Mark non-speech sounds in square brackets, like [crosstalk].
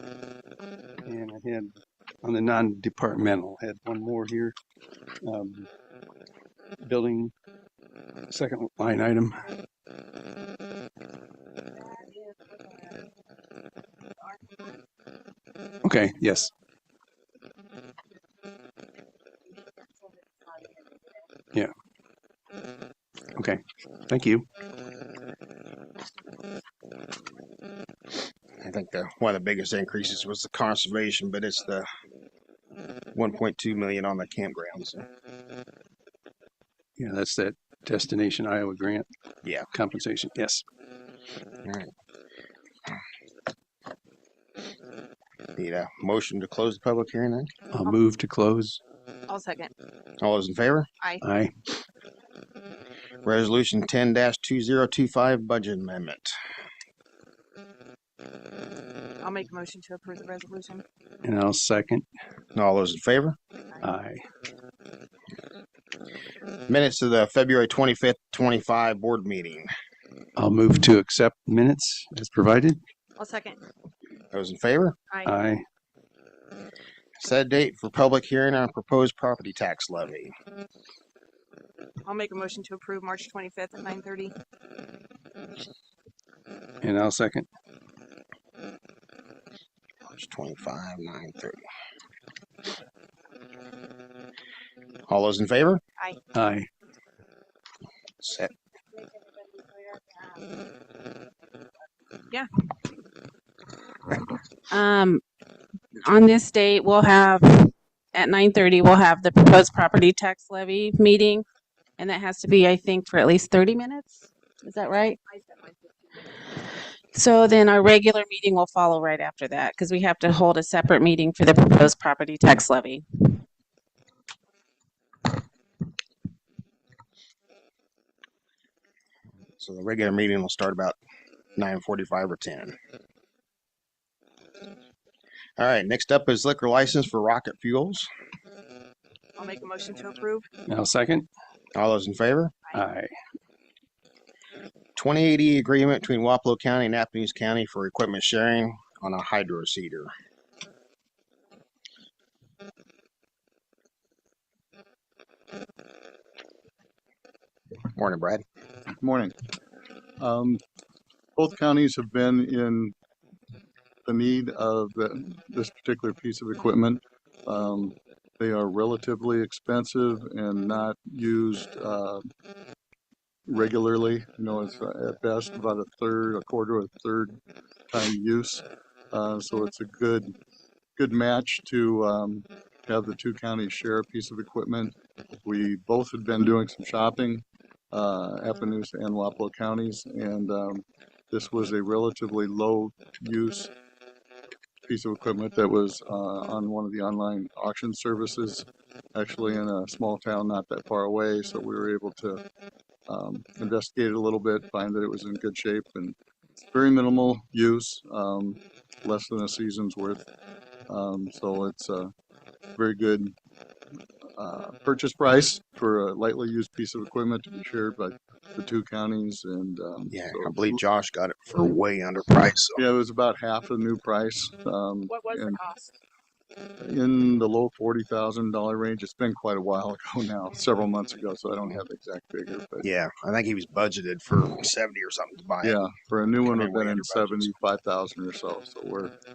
and I had on the non-departmental, had one more here. Um, building, second line item. Okay, yes. Yeah, okay. Thank you. I think the one of the biggest increases was the conservation, but it's the 1.2 million on the campgrounds. Yeah, that's that Destination Iowa grant Yeah. compensation. Yes. All right. Need a motion to close the public hearing then? I'll move to close. I'll second. All those in favor? Aye. Resolution 10 2025 budget amendment. I'll make a motion to approve the resolution. And I'll second. All those in favor? Aye. Minutes of the February 25th, 25 board meeting. I'll move to accept minutes as provided. I'll second. Those in favor? Aye. Aye. Set date for public hearing on proposed property tax levy. I'll make a motion to approve March twenty-fifth at nine thirty. And I'll second. March 25, 9:30. All those in favor? Aye. Set. Um, on this date, we'll have, at nine thirty, we'll have the proposed property tax levy meeting. And that has to be, I think, for at least thirty minutes. Is that right? So then our regular meeting will follow right after that because we have to hold a separate meeting for the proposed property tax levy. So the regular meeting will start about 9:45 or 10. All right, next up is liquor license for Rocket Fuels. I'll make a motion to approve. And I'll second. All those in favor? Aye. 2080 agreement between Wapello County and Appanese County for equipment sharing on a hydro seeder. Morning, Brad. Morning. Um, both counties have been in the need of the, this particular piece of equipment. Um, they are relatively expensive and not used, uh, regularly. You know, it's uh, at best about a third, a quarter, a third time use. Uh, so it's a good, good match to, um, have the two counties share a piece of equipment. We both had been doing some shopping uh, Appaloosa and Wapello counties, and um, this was a relatively low-use piece of equipment that was uh, on one of the online auction services, actually in a small town not that far away, so we were able to um, investigate it a little bit, find that it was in good shape and very minimal use, um, less than a season's worth. Um, So it's a very good uh, purchase price for a lightly used piece of equipment to be shared by the two counties and. um, Yeah, so I believe Josh got it for way under price. yeah, it was about half the new price, um, What was the and cost? in the low forty thousand dollar range. It's been quite a while [laughs] ago now, several months ago, so I don't have the exact figure, but Yeah, I think he was budgeted for 70 or something to buy it. yeah, for a new one, Way we've been under in budget. seventy-five thousand or so, so we're